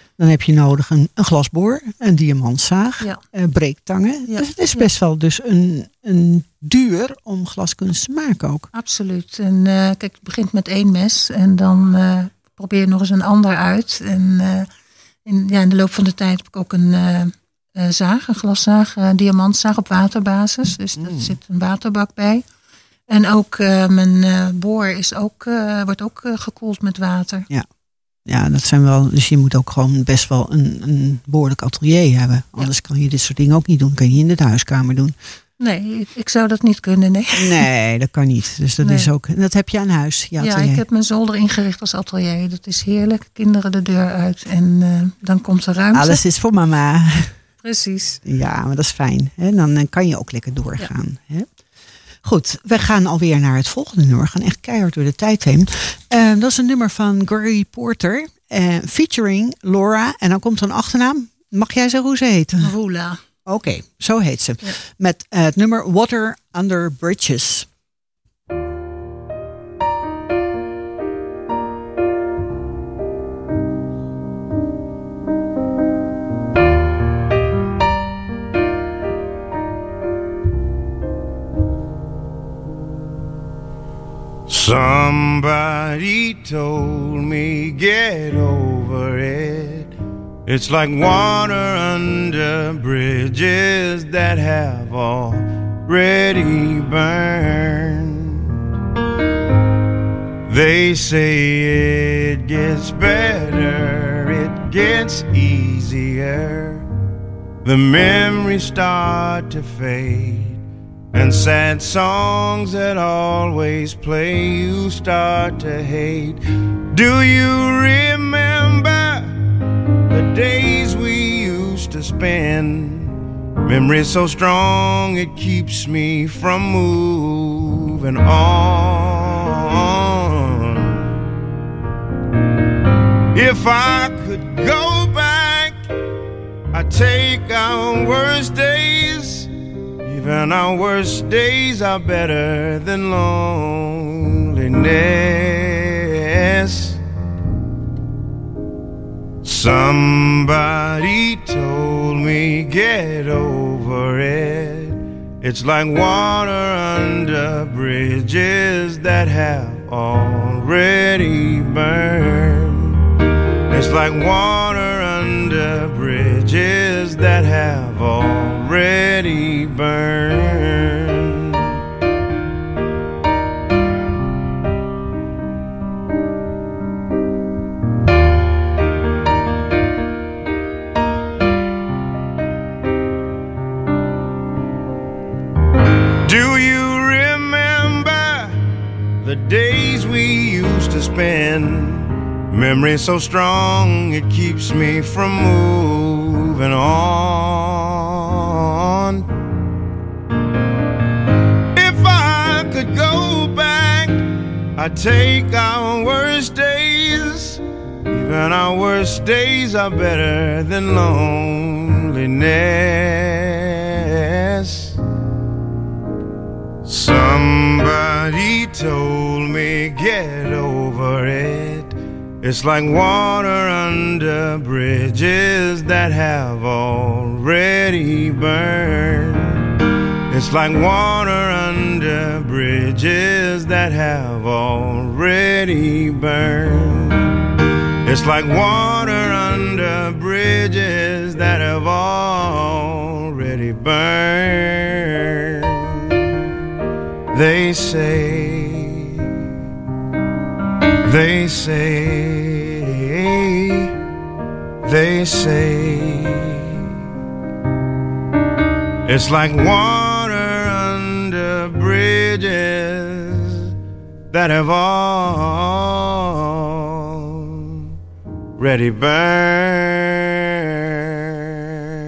Dan heb je nodig een, een glasboor, een diamantzaag, ja, eh, breektangen. Ja. Dus het is best wel dus een, een duur om glaskunst te maken ook. absoluut. En eh, kijk, het begint met één mes en dan eh, probeer je nog eens een ander uit. En in, ja, in de loop van de tijd heb ik ook een zaag, een glaszaag, een diamantzaag op waterbasis. Dus daar Mm. zit een waterbak bij. En ook mijn boor is ook, wordt ook gekoeld met water. Ja, dat zijn wel. Dus je moet ook gewoon best wel een, een behoorlijk atelier hebben. Anders kan je dit soort dingen ook niet doen. Kan je in de huiskamer doen. Nee, ik, ik zou dat niet kunnen, nee. Nee, dat kan niet. Dus dat Nee. is ook. en Dat heb je aan huis. Je Ja, ik heb mijn zolder ingericht als atelier. Dat is heerlijk. Kinderen de deur uit en eh, dan komt er ruimte. Alles is voor mama. Precies. Ja, maar dat is fijn. Hè? Dan kan je ook lekker doorgaan. Hè? Goed, we gaan alweer naar het volgende nummer. We gaan echt keihard door de tijd heen. Eh, dat is een nummer van Gary Porter. eh, featuring Laura. En dan komt een achternaam. Mag jij zeggen hoe ze heet? Roela. Oké, zo heet ze. Ja. Met eh, het nummer Water Under Bridges. Somebody told me get over it. It's like water under bridges that have already burned. They say it gets better, it gets easier. The memories start to fade. And sad songs that always play, you start to hate. Do you remember the days we used to spend? Memory so strong it keeps me from moving on. If I could go back, I'd take our worst days. Even our worst days are better than loneliness. Somebody told me get over it. It's like water under bridges that have already burned. It's like water under that have already burned. Memory so strong it keeps me from moving on. If I could go back, I'd take our worst days. Even our worst days are better than loneliness. Somebody told me get over it. It's like water under bridges that have already burned. It's like water under bridges that have already burned. It's like water under bridges that have already burned. They say they say, they say, it's like water under bridges that have already burned.